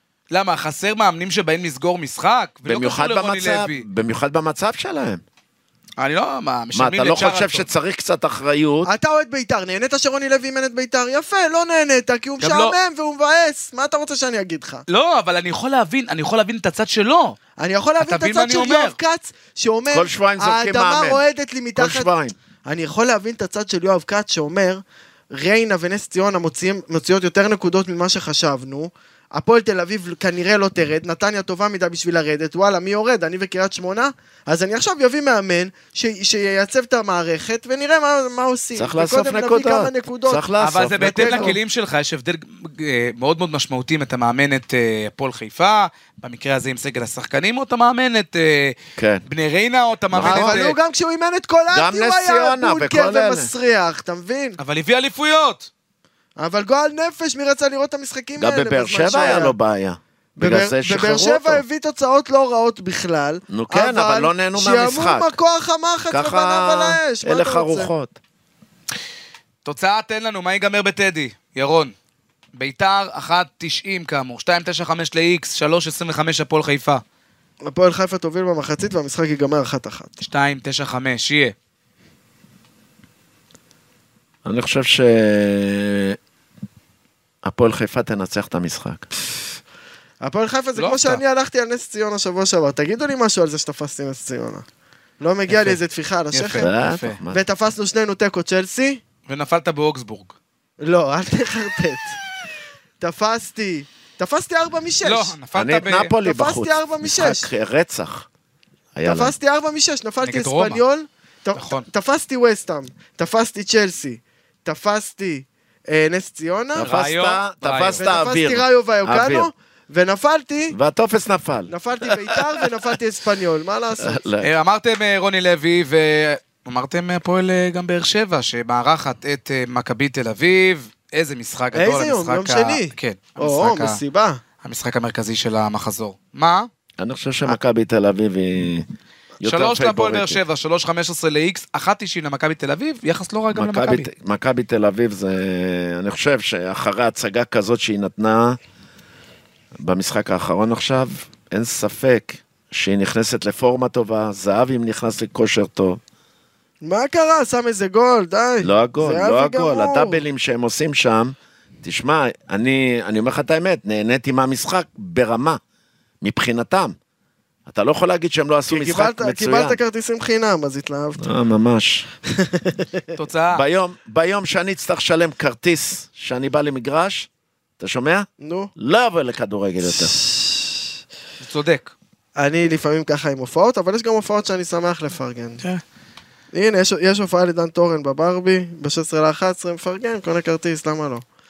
למה, חסר מאמנים שבאים לסגור משחק? ולא במיוחד קשור לרוני במצב, לוי. במיוחד במצב שלהם. אני לא, מה, מה, משלמים אתה לא חושב לצ'רלטון. שצריך קצת אחריות? אתה אוהד בית"ר, נהנית שרוני לוי אימן את בית"ר? יפה, לא נהנית, כי הוא גם משעמם והוא מבאס. מה אתה רוצה שאני אגיד לך? לא, אבל אני יכול להבין, אני יכול להבין את הצד שלו. אני יכול להבין את אתה מבין מה הצד אני של אומר? יואב כץ, שאומר, כל שבועיים זורקים האדמה מאמן." רועדת לי כל מתחת... שבועיים. אני יכול להבין את הצד של יואב כץ, שאומר, ריינה ונס ציונה מוציאים- מוציאות יותר נקודות ממה שחשבנו, הפועל תל אביב כנראה לא תרד, נתניה טובה מדי בשביל לרדת, וואלה, מי יורד? אני וקריית שמונה? אז אני עכשיו אביא מאמן, ש... שייצב את המערכת, ונראה מה, מה עושים. צריך לאסוף וקודם נקודות. נביא כמה נקודות. צריך לאסוף אבל זה בהתאם נקודות. לכלים שלך, יש הבדל אה, מאוד מאוד משמעותי אם אתה מאמן את אה, הפועל חיפה, במקרה הזה עם סגל השחקנים, או אתה מאמן את אה, כן. נכון. בני ריינה, או אתה מאמן את... אבל אה, הוא גם כשהוא אימן את קולאטי, גם הוא נס היה ציונה בונקר וכל אלה. ומסריח, אתה מבין? אבל הביא אליפויות. אבל גועל נפש, מי רצה לראות את המשחקים גם האלה? בבאר בזמן שבע היה כן, שהיה? לו בעיה. בגלל בבאר- זה שחררו בבאר שבע אותו. הביא תוצאות לא רעות בכלל. נו כן, אבל לא נהנו מהמשחק. שיאמרו מכוח המחץ ובניו על ככה האש, מה אתה הלך רוצה? הרוחות. תוצאה תן לנו, מה ייגמר בטדי? ירון. ביתר 1.90 כאמור, 2.95 ל-X, 3.25 הפועל חיפה. הפועל חיפה תוביל במחצית והמשחק ייגמר אחת אחת. 2.95, יהיה. אני חושב ש... הפועל חיפה תנצח את המשחק. כן. הפועל חיפה זה לא כמו הפתעה. שאני הלכתי על נס ציונה שבוע שעבר, תגידו לי משהו על זה שתפסתי נס ציונה. לא מגיע יפה. לי איזה טפיחה על השכם, יפה. אה, יפה. טוב, מה? ותפסנו שנינו תיקו צ'לסי? ונפלת באוגסבורג. לא, אל תחרטט. תפסתי, תפסתי ארבע משש. לא, נפלת אני את ב... נפולי תפסתי בחוץ. ארבע משש. משחק רצח. היה לנו. תפסתי 4 מ-6, נפלתי נגד רומא. אספניול, ת- נכון. ת- תפסתי וסטאם, תפסתי צ'לסי, תפסתי אה, נס ציונה, נכון. ראיו, תפסת, ראיו. תפסת אוויר. ותפסתי ראיו אוויר. ויוקנו, ונפלתי, והטופס נפל. נפלתי בית"ר ונפלתי אספניול, מה לעשות? לא. אה, אמרתם אה, רוני לוי, ואמרתם אה, הפועל אה, גם באר שבע, שמארחת את אה, מכבי תל אביב. איזה משחק גדול. איזה יום? המשחק יום ה- שני. כן, או, המשחק ה- מסיבה. המשחק המרכזי של המחזור. מה? אני חושב שמכבי תל אביב היא יותר שלוש להפועל באר פייבוריטית. שבע, שלוש חמש עשרה ל-X, אחת תשעים למכבי תל אביב, יחס לא רע גם מכבי- למכבי. מכבי תל אביב זה, אני חושב שאחרי הצגה כזאת שהיא נתנה במשחק האחרון עכשיו, אין ספק שהיא נכנסת לפורמה טובה, זהבי נכנס לכושר טוב. מה קרה? שם איזה גול, די. לא הגול, זהבי לא הגול, גמור. הדאבלים שהם עושים שם, תשמע, אני, אני אומר לך את האמת, נהניתי מהמשחק ברמה, מבחינתם. אתה לא יכול להגיד שהם לא עשו כי משחק קיבלת- מצוין. קיבלת כרטיסים חינם, אז התלהבת. אה, ממש. אה. תוצאה. ביום, ביום שאני אצטרך לשלם כרטיס שאני בא למגרש, אתה שומע? נו. לא אבוא לכדורגל יותר. אתה צודק. אני לפעמים ככה עם הופעות, אבל יש גם הופעות שאני שמח לפרגן. כן. הנה, יש, יש הופעה לדן תורן בברבי, ב-16 ל-11, מפרגן, קונה כרטיס, למה לא?